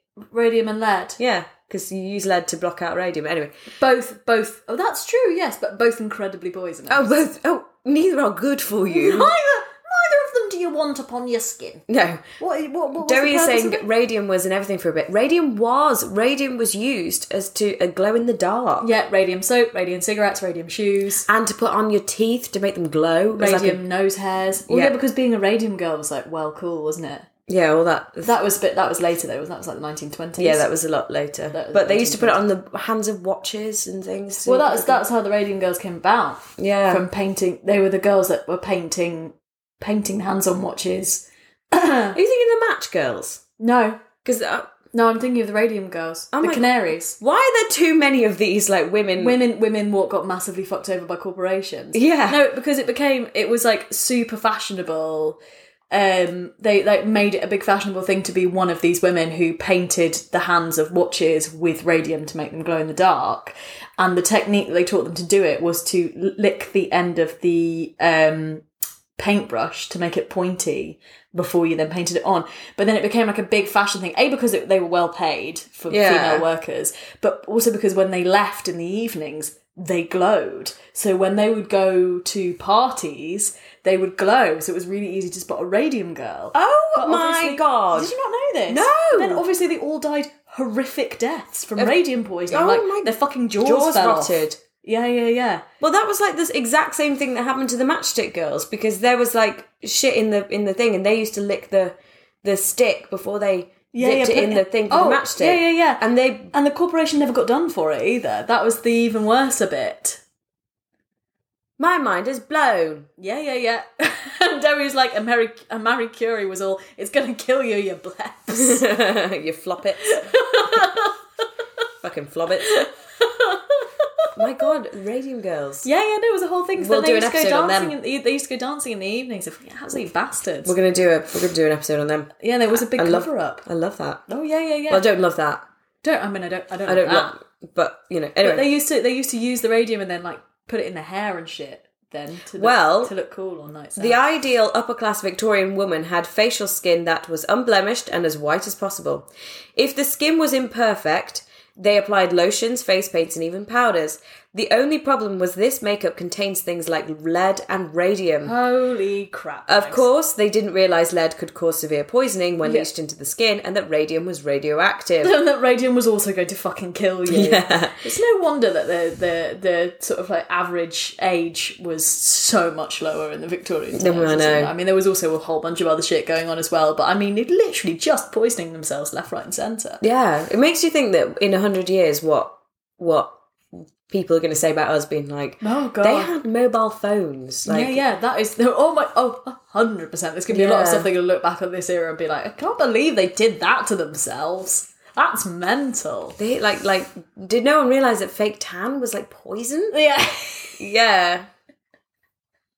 radium and lead. Yeah, because you use lead to block out radium. Anyway, Both, both. Oh, that's true. Yes, but both incredibly poisonous. Mm. oh, both. Oh, neither are good for neither, you. neither of them do you want upon your skin. no, What? What? what was Derry the is purpose saying of it? radium was in everything for a bit. Radium was. Radium was used as to a glow in the dark. Yeah, radium soap, radium cigarettes, radium shoes. And to put on your teeth to make them glow. It was like a- radium nose hairs. Well, yeah. Yeah. because being a radium girl was like well cool, wasn't it? yeah, all that. That was, but that was later though. Wasn't that It was like the nineteen twenties? Yeah, that was a lot later. That was But they used to put it on the hands of watches and things. well, that's that's how the radium girls came about yeah. from painting. They were the girls that were painting, painting hands on watches. Are you thinking the Match Girls? No, Because uh, no, I'm thinking of the radium girls, Oh the my- canaries. why are there too many of these like women? Women, women, what got massively fucked over by corporations? Yeah. no, because it became it was like super fashionable. Um, they like made it a big fashionable thing to be one of these women who painted the hands of watches with radium to make them glow in the dark. And the technique that they taught them to do it was to l- lick the end of the um, paintbrush to make it pointy before you then painted it on. But then it became like a big fashion thing. A because it, they were well paid for Yeah. female workers, but also because when they left in the evenings, they glowed. So when they would go to parties, they would glow. So it was really easy to spot a radium girl. Oh But my obviously- god! Did you not know this? No. Then obviously they all died horrific deaths from radium poisoning. Oh like my- their fucking jaws, Jaws fell off. rotted. Yeah, yeah, yeah. Well, that was like this exact same thing that happened to the Matchstick Girls because there was like shit in the in the thing, and they used to lick the the stick before they Yeah, dipped yeah, it in put- the thing for Oh, the matchstick. yeah, yeah, yeah. And they And the corporation never got done for it either. That was the even worse a bit. my mind is blown. Yeah, yeah, yeah. and Derry was like, and Mary, and Marie Curie was all, it's going to kill you, you bleps. you flop it. Fucking flop it. my god, Radium Girls. yeah, yeah, no, it was a whole thing. 'cause We'll then do they used an to episode go on them. dancing. In, they used to go dancing in the evenings. They're fucking absolute bastards. We're gonna do a we're gonna do an episode on them. yeah, there was a big I love- cover up. I love that. Oh yeah, yeah, yeah. Well, I don't love that. don't. I mean, I don't. I don't. I don't know. love, but you know. Anyway, They used to. They used to use the radium and then like put it in their hair and shit. Then to look, Well, to look cool on nights. The out. ideal upper class Victorian woman had facial skin that was unblemished and as white as possible. If the skin was imperfect, they applied lotions, face paints, and even powders. The only problem was this makeup contains things like lead and radium. Oh, Holy crap! Of course, they didn't realize lead could cause severe poisoning when Yeah. leached into the skin and that radium was radioactive. And that radium was also going to fucking kill you. Yeah. It's no wonder that the, the the sort of like average age was so much lower in the Victorian times. I know. isn't it? I mean, there was also a whole bunch of other shit going on as well. But I mean, they're literally just poisoning themselves left, right, and centre. Yeah, it makes you think that in a hundred years, what what people are going to say about us being like, Oh, God. they had mobile phones. Like, yeah, yeah, that is. they're- Oh my, oh, 100%. There's going to be a lot of Yeah. stuff they're going to look back at this era and be like, I can't believe they did that to themselves. That's mental. They like like did no one realize that fake tan was like poison? Yeah. Yeah.